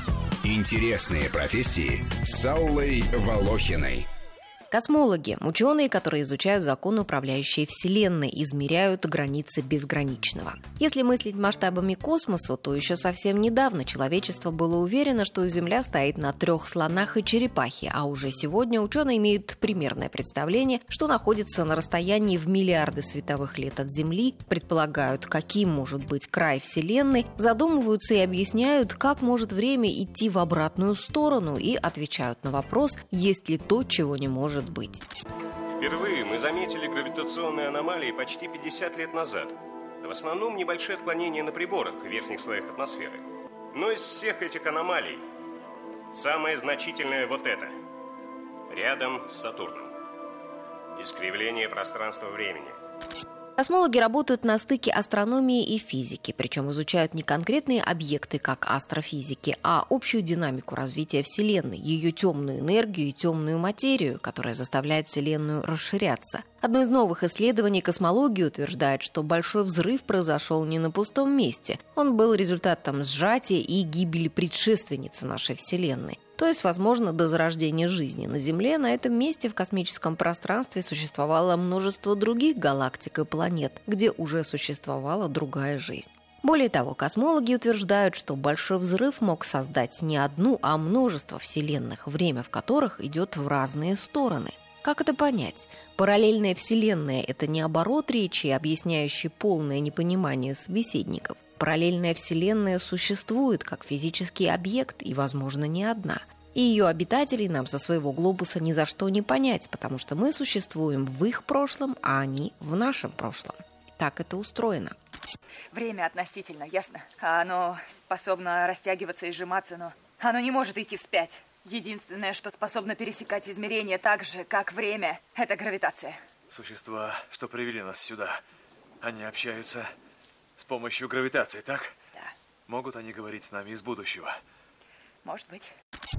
Интересные профессии с Аллой Волохиной. Космологи – ученые, которые изучают закон, управляющие Вселенной, измеряют границы безграничного. Если мыслить масштабами космоса, то еще совсем недавно человечество было уверено, что Земля стоит на трех слонах и черепахе, а уже сегодня ученые имеют примерное представление, что находится на расстоянии в миллиарды световых лет от Земли, предполагают, каким может быть край Вселенной, задумываются и объясняют, как может время идти в обратную сторону и отвечают на вопрос, есть ли то, чего не может может быть. Впервые мы заметили гравитационные аномалии почти 50 лет назад. В основном небольшие отклонения на приборах в верхних слоях атмосферы. Но из всех этих аномалий самое значительное вот это. Рядом с Сатурном. Искривление пространства-времени. Космологи работают на стыке астрономии и физики, причем изучают не конкретные объекты, как астрофизики, а общую динамику развития Вселенной, ее темную энергию и темную материю, которая заставляет Вселенную расширяться. Одно из новых исследований космологии утверждает, что большой взрыв произошел не на пустом месте. Он был результатом сжатия и гибели предшественницы нашей Вселенной. То есть, возможно, до зарождения жизни на Земле на этом месте в космическом пространстве существовало множество других галактик и планет, где уже существовала другая жизнь. Более того, космологи утверждают, что Большой взрыв мог создать не одну, а множество вселенных, время в которых идет в разные стороны. Как это понять? Параллельная вселенная – это не оборот речи, объясняющий полное непонимание собеседников. Параллельная вселенная существует как физический объект и, возможно, не одна. И ее обитателей нам со своего глобуса ни за что не понять, потому что мы существуем в их прошлом, а они в нашем прошлом. Так это устроено. Время относительно, ясно? Оно способно растягиваться и сжиматься, но оно не может идти вспять. Единственное, что способно пересекать измерения так же, как время, это гравитация. Существа, что привели нас сюда, они общаются с помощью гравитации, так? Да. Могут они говорить с нами из будущего? Может быть.